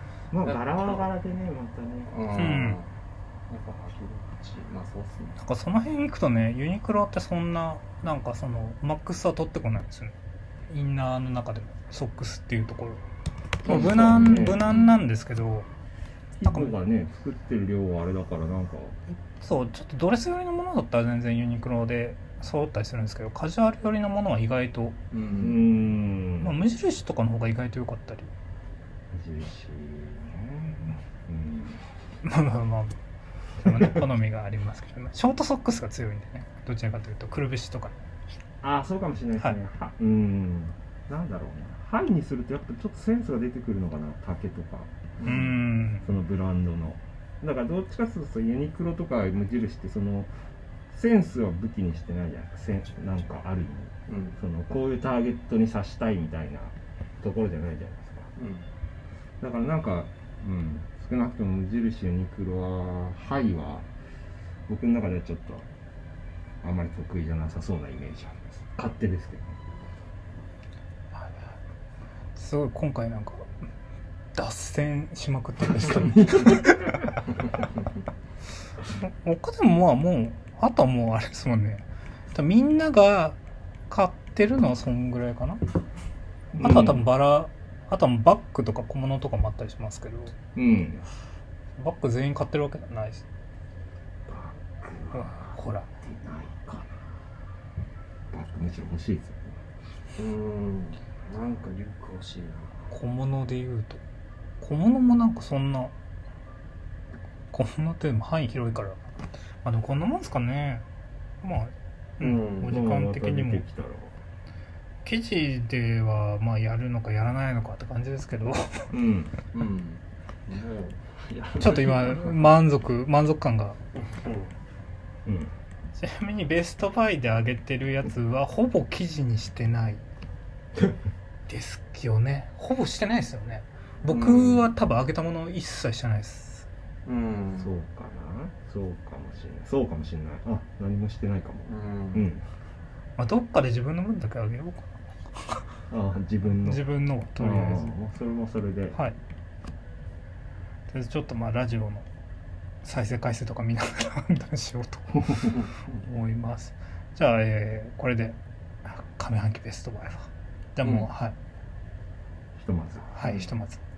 まあ柄は柄でねまたねうんやっぱん履き心地まあそうっすねなんかその辺行くとねユニクロってそんななんかそのマックスは取ってこないんですよねインナーの中でもソックスっていうところまあ無難、無難なんですけどなんかがね作ってる量はあれだからなんかそうちょっとドレス寄りのものだったら全然ユニクロで揃ったりするんですけどカジュアル寄りのものは意外と、ううーんんまあ、無印とかの方が意外と良かったり ジューシーねうんまあまあまあでも ね好みがありますけどねショートソックスが強いんでねどちらかというとくるぶしとかああそうかもしれないですね、はうんなんだろうなハイにするとやっぱちょっとセンスが出てくるのかな竹とかうーんそのブランドのだからどっちかというとユニクロとか無印ってそのセンスは武器にしてないじゃんセンなんかある意味うんそのこういうターゲットに刺したいみたいなところじゃないじゃないですかうんだからなんか、うん、少なくとも無印ユニクロはハイは僕の中ではちょっとあんまり得意じゃなさそうなイメージあります勝手ですけどねすごい今回なんか脱線しまくってま したね他でもまあもうあとはもうあれですもんねみんなが買ってるのはそんぐらいかなあとは多分バラ、あとはバッグとか小物とかもあったりしますけどうんバッグ全員買ってるわけじゃないしバッグほはほら出ないかなバッグむしろ欲しいですよねうんなんかリュック欲しいな小物で言うと小物もなんかそんな小物ってでも範囲広いからあでもこんなもんですかねまあうんお時間的にまあもまた出てきたら記事ではまあやるのかやらないのかって感じですけどうんうんもういやちょっと今満足満足感がうんちなみにベストバイで上げてるやつはほぼ記事にしてないですよねほぼしてないですよね僕は多分上げたもの一切してないですうんそうかなそうかもしれないそうかもしれないあ何もしてないかもうんうんまあ、どっかで自分の分だけあげようかあ自分なの自分のとりあえずあーそれもそれではいとりあえずちょっとまあラジオの再生回数とか見ながら判断しようと思いますじゃあ、えーこれで上半期ベストバイはじゃあもう、うんはいひとまずはういんひとまず